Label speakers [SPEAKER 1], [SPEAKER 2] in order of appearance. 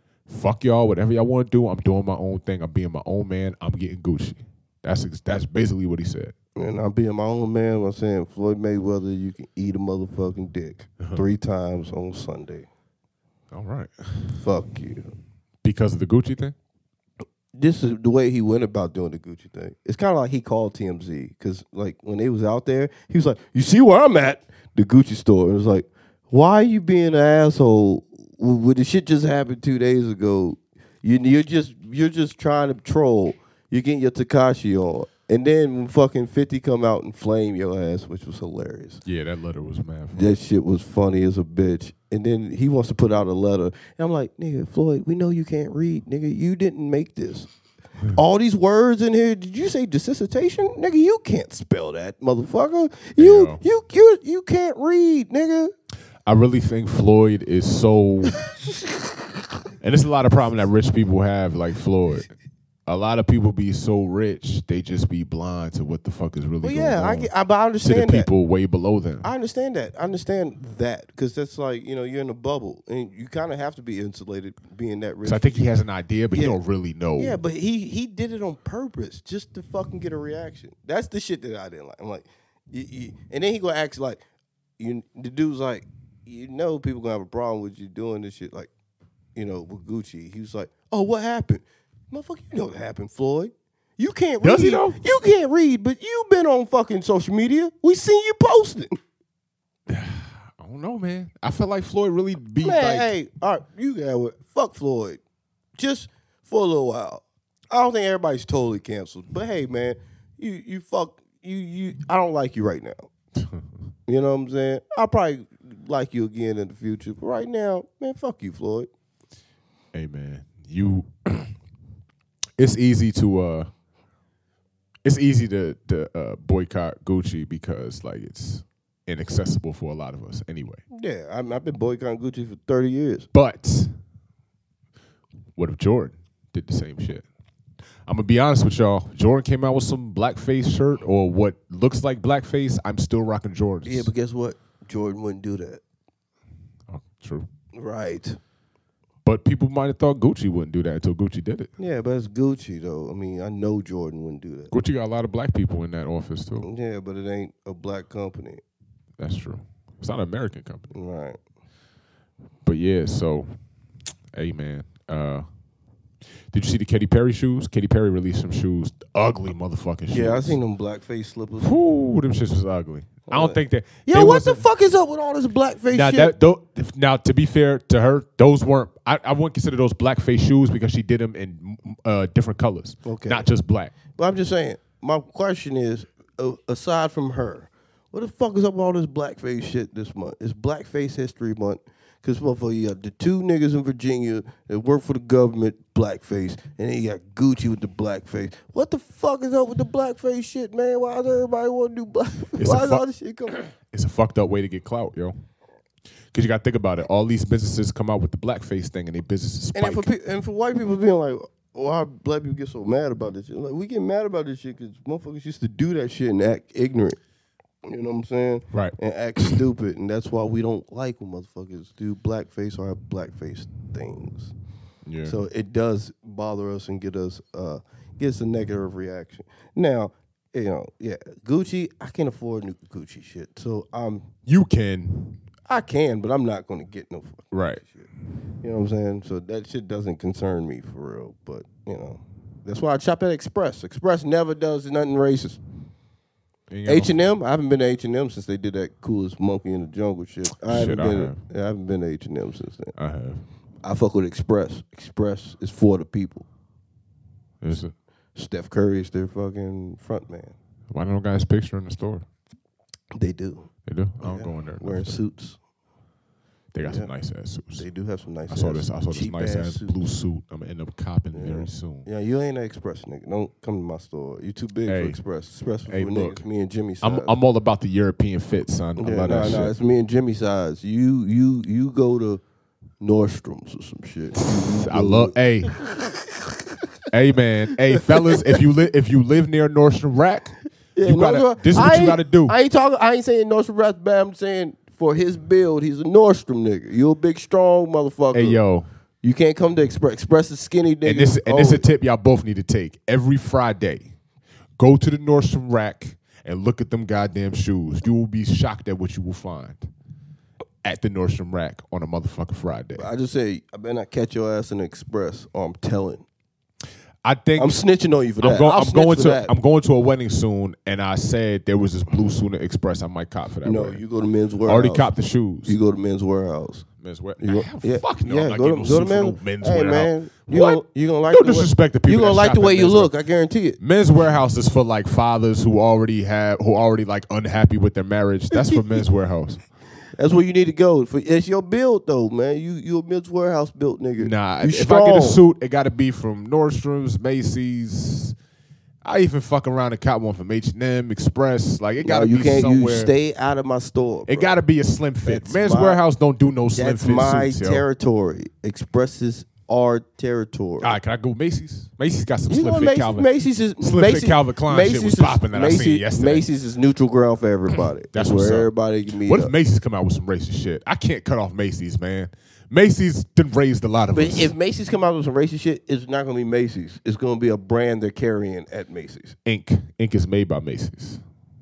[SPEAKER 1] Fuck y'all. Whatever y'all want to do, I'm doing my own thing. I'm being my own man. I'm getting Gucci." That's ex- that's basically what he said.
[SPEAKER 2] And I'm being my own man by saying Floyd Mayweather, you can eat a motherfucking dick three times on Sunday.
[SPEAKER 1] All right,
[SPEAKER 2] Fuck you.
[SPEAKER 1] because of the Gucci thing.
[SPEAKER 2] This is the way he went about doing the Gucci thing. It's kind of like he called TMZ because, like, when they was out there, he was like, "You see where I'm at, the Gucci store." It was like, "Why are you being an asshole? w- When the shit just happened two days ago, you, you're just you're just trying to troll. You're getting your Takashi on, and then when fucking Fifty come out and flame your ass, which was hilarious."
[SPEAKER 1] Yeah, that letter was mad. funny.
[SPEAKER 2] that shit was funny as a bitch. And then he wants to put out a letter. And I'm like, nigga, Floyd, we know you can't read, nigga. You didn't make this. All these words in here, did you say desiccation? Nigga, you can't spell that, motherfucker. You
[SPEAKER 1] Yo.
[SPEAKER 2] you you you can't read, nigga.
[SPEAKER 1] I really think Floyd is so, and it's a lot of problem that rich people have, like Floyd. A lot of people be so rich, they just be blind to what the fuck is really
[SPEAKER 2] Well
[SPEAKER 1] going
[SPEAKER 2] yeah, I
[SPEAKER 1] on
[SPEAKER 2] get I, but I
[SPEAKER 1] to the
[SPEAKER 2] understand that.
[SPEAKER 1] people way below them.
[SPEAKER 2] I understand that. I understand that because that's like you know you're in a bubble and you kind of have to be insulated being that rich.
[SPEAKER 1] so I think he has an idea, but he
[SPEAKER 2] Yeah.
[SPEAKER 1] don't really know.
[SPEAKER 2] Yeah, but he he did it on purpose just to fucking get a reaction. That's the shit that I didn't like. I'm like, you, you, and then he gonna act like, you the dude's like, you know, people gonna have a problem with you doing this shit. Like, you know, with Gucci, he was like, oh, what happened, motherfucker? You know what happened, Floyd. You can't read.
[SPEAKER 1] Does he though?
[SPEAKER 2] You can't read, but you've been on fucking social media. We seen you posting.
[SPEAKER 1] I don't know, man. I feel like Floyd really be
[SPEAKER 2] Man,
[SPEAKER 1] like,
[SPEAKER 2] hey, all right, you got what? Fuck Floyd, just for a little while. I don't think everybody's totally canceled, but hey, man, you you fuck you you. I don't like you right now. you know what I'm saying? I'll probably like you again in the future, but right now, man, fuck you, Floyd.
[SPEAKER 1] hey man, you it's easy to uh it's easy to to uh, boycott Gucci because like it's inaccessible for a lot of us anyway.
[SPEAKER 2] Yeah, I mean, I've been boycotting Gucci for thirty years.
[SPEAKER 1] But What if Jordan did the same shit? I'm gonna be honest with y'all. Jordan came out with some blackface shirt or what looks like blackface. I'm still rocking Jordans.
[SPEAKER 2] Yeah, but guess what? Jordan wouldn't do that.
[SPEAKER 1] Oh, true.
[SPEAKER 2] Right.
[SPEAKER 1] But people might have thought Gucci wouldn't do that until Gucci did it.
[SPEAKER 2] Yeah, but it's Gucci though. I mean, I know Jordan wouldn't do that.
[SPEAKER 1] Gucci got a lot of black people in that office too.
[SPEAKER 2] Yeah, but it ain't a black company.
[SPEAKER 1] That's true. It's not an American company.
[SPEAKER 2] Right.
[SPEAKER 1] But yeah, so hey man. Uh did you see the Katy Perry shoes? Katy Perry released some shoes, ugly motherfucking shoes.
[SPEAKER 2] Yeah, I seen them blackface slippers.
[SPEAKER 1] Ooh, them shits was ugly. I don't think that.
[SPEAKER 2] Yo,
[SPEAKER 1] they
[SPEAKER 2] what the
[SPEAKER 1] wasn't-
[SPEAKER 2] fuck is up with all this blackface
[SPEAKER 1] Now
[SPEAKER 2] shit?
[SPEAKER 1] that though, now to be fair to her, those weren't. I, I wouldn't consider those blackface shoes because she did them in uh, different colors,
[SPEAKER 2] Okay.
[SPEAKER 1] not just black.
[SPEAKER 2] but I'm just saying, my question is, uh, aside from her, what the fuck is up with all this blackface shit this month? It's Blackface History Month. Cause motherfucker, you got the two niggas in Virginia that work for the government, blackface, and then you got Gucci with the blackface. What the fuck is up with the blackface shit, man? Why does everybody want to do blackface?
[SPEAKER 1] It's
[SPEAKER 2] Why
[SPEAKER 1] a
[SPEAKER 2] is
[SPEAKER 1] fu-
[SPEAKER 2] all this shit coming?
[SPEAKER 1] It's a fucked up way to get clout, yo. Because you got to think about it. All these businesses come out with the blackface thing, and their businesses
[SPEAKER 2] And then
[SPEAKER 1] spike.
[SPEAKER 2] for pe- and for white people being like, why black people get so mad about this shit? Like we get mad about this shit because motherfuckers used to do that shit and act ignorant. You know what I'm saying?
[SPEAKER 1] Right.
[SPEAKER 2] And act stupid, and that's why we don't like when motherfuckers do blackface or have blackface things.
[SPEAKER 1] yeah.
[SPEAKER 2] So it does bother us and get us uh gets a negative reaction. Now, you know, yeah, Gucci. I can't afford new Gucci shit, so I'm
[SPEAKER 1] you can,
[SPEAKER 2] I can, but I'm not going to get no fucking
[SPEAKER 1] right?
[SPEAKER 2] you know what I'm saying? So that shit doesn't concern me for real. But you know, that's why I chop at Express. Express never does nothing racist.
[SPEAKER 1] And, you
[SPEAKER 2] H and M. I haven't been to H and M since they did that coolest monkey in the jungle shit. I haven't
[SPEAKER 1] Shit, I have. Uh.
[SPEAKER 2] been. yeah, I, haven't been to H and M since then.
[SPEAKER 1] know, I have.
[SPEAKER 2] I fuck with Express. Express is for the people.
[SPEAKER 1] It's a-
[SPEAKER 2] Steph Curry is their fucking front man.
[SPEAKER 1] why don't guys picture in the store?
[SPEAKER 2] They do
[SPEAKER 1] They do. I don't go in there.
[SPEAKER 2] wearing suits.
[SPEAKER 1] They got some nice ass suits.
[SPEAKER 2] They do have some nice.
[SPEAKER 1] I saw
[SPEAKER 2] ass-
[SPEAKER 1] this. I saw this
[SPEAKER 2] cheap
[SPEAKER 1] nice ass
[SPEAKER 2] suits.
[SPEAKER 1] blue suit. I'm gonna end up copping very soon.
[SPEAKER 2] Yeah, you ain't an Express nigga. Don't come to my store. You too big
[SPEAKER 1] Hey.
[SPEAKER 2] for Express. Express is
[SPEAKER 1] Hey,
[SPEAKER 2] for
[SPEAKER 1] look.
[SPEAKER 2] niggas. Me and Jimmy.
[SPEAKER 1] I'm
[SPEAKER 2] size.
[SPEAKER 1] I'm all about the European fit, son. I
[SPEAKER 2] Yeah,
[SPEAKER 1] love
[SPEAKER 2] no,
[SPEAKER 1] that
[SPEAKER 2] no,
[SPEAKER 1] shit.
[SPEAKER 2] it's me and Jimmy size. You, you, you go to Nordstrom's or some shit.
[SPEAKER 1] I love. Hey, hey, man, hey, fellas, if you live if you live near Nordstrom Rack,
[SPEAKER 2] Yeah,
[SPEAKER 1] you gotta.
[SPEAKER 2] Nordstrom-
[SPEAKER 1] this is
[SPEAKER 2] I
[SPEAKER 1] what you
[SPEAKER 2] ain't-
[SPEAKER 1] gotta do.
[SPEAKER 2] I ain't talking. I ain't saying Nordstrom Rack bad. I'm saying for his build, he's a Nordstrom nigga. You a big strong motherfucker.
[SPEAKER 1] hey, yo,
[SPEAKER 2] you can't come to Express. Express is skinny Oh, nigga.
[SPEAKER 1] and this and this a tip y'all both need to take every Friday. Go to the Nordstrom Rack and look at them goddamn shoes. You will be shocked at what you will find at the Nordstrom Rack on a motherfucking Friday.
[SPEAKER 2] I just say I better not catch your ass in Express. Or I'm telling.
[SPEAKER 1] I think
[SPEAKER 2] I'm snitching on you for that.
[SPEAKER 1] I'm, go-
[SPEAKER 2] I'll
[SPEAKER 1] I'm
[SPEAKER 2] snitch
[SPEAKER 1] going
[SPEAKER 2] for
[SPEAKER 1] to
[SPEAKER 2] that.
[SPEAKER 1] I'm going to a wedding soon, and I said there was this blue Sooner Express. I might cop for that.
[SPEAKER 2] no,
[SPEAKER 1] wedding.
[SPEAKER 2] you go to Men's
[SPEAKER 1] I
[SPEAKER 2] Warehouse.
[SPEAKER 1] already copped the shoes.
[SPEAKER 2] You go to Men's Warehouse.
[SPEAKER 1] Men's wear.
[SPEAKER 2] You go-
[SPEAKER 1] Hell,
[SPEAKER 2] yeah,
[SPEAKER 1] fuck no.
[SPEAKER 2] yeah,
[SPEAKER 1] I'm not
[SPEAKER 2] go to-
[SPEAKER 1] getting
[SPEAKER 2] go to
[SPEAKER 1] no suit
[SPEAKER 2] men's-
[SPEAKER 1] for no men's
[SPEAKER 2] hey,
[SPEAKER 1] wear.
[SPEAKER 2] man, you
[SPEAKER 1] what?
[SPEAKER 2] gonna- you gonna like
[SPEAKER 1] no
[SPEAKER 2] the way-
[SPEAKER 1] disrespect to people.
[SPEAKER 2] You gonna
[SPEAKER 1] that
[SPEAKER 2] like
[SPEAKER 1] shop
[SPEAKER 2] the way
[SPEAKER 1] at
[SPEAKER 2] you
[SPEAKER 1] Men's
[SPEAKER 2] look?
[SPEAKER 1] Wear-
[SPEAKER 2] I guarantee it.
[SPEAKER 1] Men's warehouse is for like fathers who already have who already like unhappy with their marriage. That's for men's warehouse.
[SPEAKER 2] That's where you need to go. For it's your build though, man. You you a Mills warehouse built nigga.
[SPEAKER 1] Nah,
[SPEAKER 2] you
[SPEAKER 1] if I get a suit, it got to be from Nordstrom's, Macy's. I even fuck around and cop one from H and M, Express. Like it
[SPEAKER 2] No,
[SPEAKER 1] got to
[SPEAKER 2] you
[SPEAKER 1] be
[SPEAKER 2] can't.
[SPEAKER 1] somewhere.
[SPEAKER 2] You stay out of my store.
[SPEAKER 1] it
[SPEAKER 2] bro.
[SPEAKER 1] got to be a slim fit.
[SPEAKER 2] That's
[SPEAKER 1] men's
[SPEAKER 2] my-
[SPEAKER 1] warehouse don't do no slim
[SPEAKER 2] That's
[SPEAKER 1] fit
[SPEAKER 2] my
[SPEAKER 1] suits, yo.
[SPEAKER 2] territory. Expresses our territory.
[SPEAKER 1] All right, can I go Macy's? Macy's got some
[SPEAKER 2] you know
[SPEAKER 1] Ah, slim
[SPEAKER 2] what
[SPEAKER 1] fit
[SPEAKER 2] Macy's,
[SPEAKER 1] Calvin.
[SPEAKER 2] Macy's is
[SPEAKER 1] Slim fit
[SPEAKER 2] Macy's,
[SPEAKER 1] Calvin Klein shit
[SPEAKER 2] Macy's
[SPEAKER 1] was
[SPEAKER 2] is-
[SPEAKER 1] popping that I seen
[SPEAKER 2] Macy's-
[SPEAKER 1] yesterday.
[SPEAKER 2] Macy's is neutral ground for everybody.
[SPEAKER 1] That's
[SPEAKER 2] where
[SPEAKER 1] what's up.
[SPEAKER 2] everybody can meet
[SPEAKER 1] What if
[SPEAKER 2] up.
[SPEAKER 1] Macy's come out with some racist shit? I can't cut off Macy's, man. Macy's done raised a lot of
[SPEAKER 2] But
[SPEAKER 1] us.
[SPEAKER 2] if Macy's come out with some racist shit, it's not gonna be Macy's. It's gonna be a brand they're carrying at Macy's.
[SPEAKER 1] ink, ink is made by Macy's.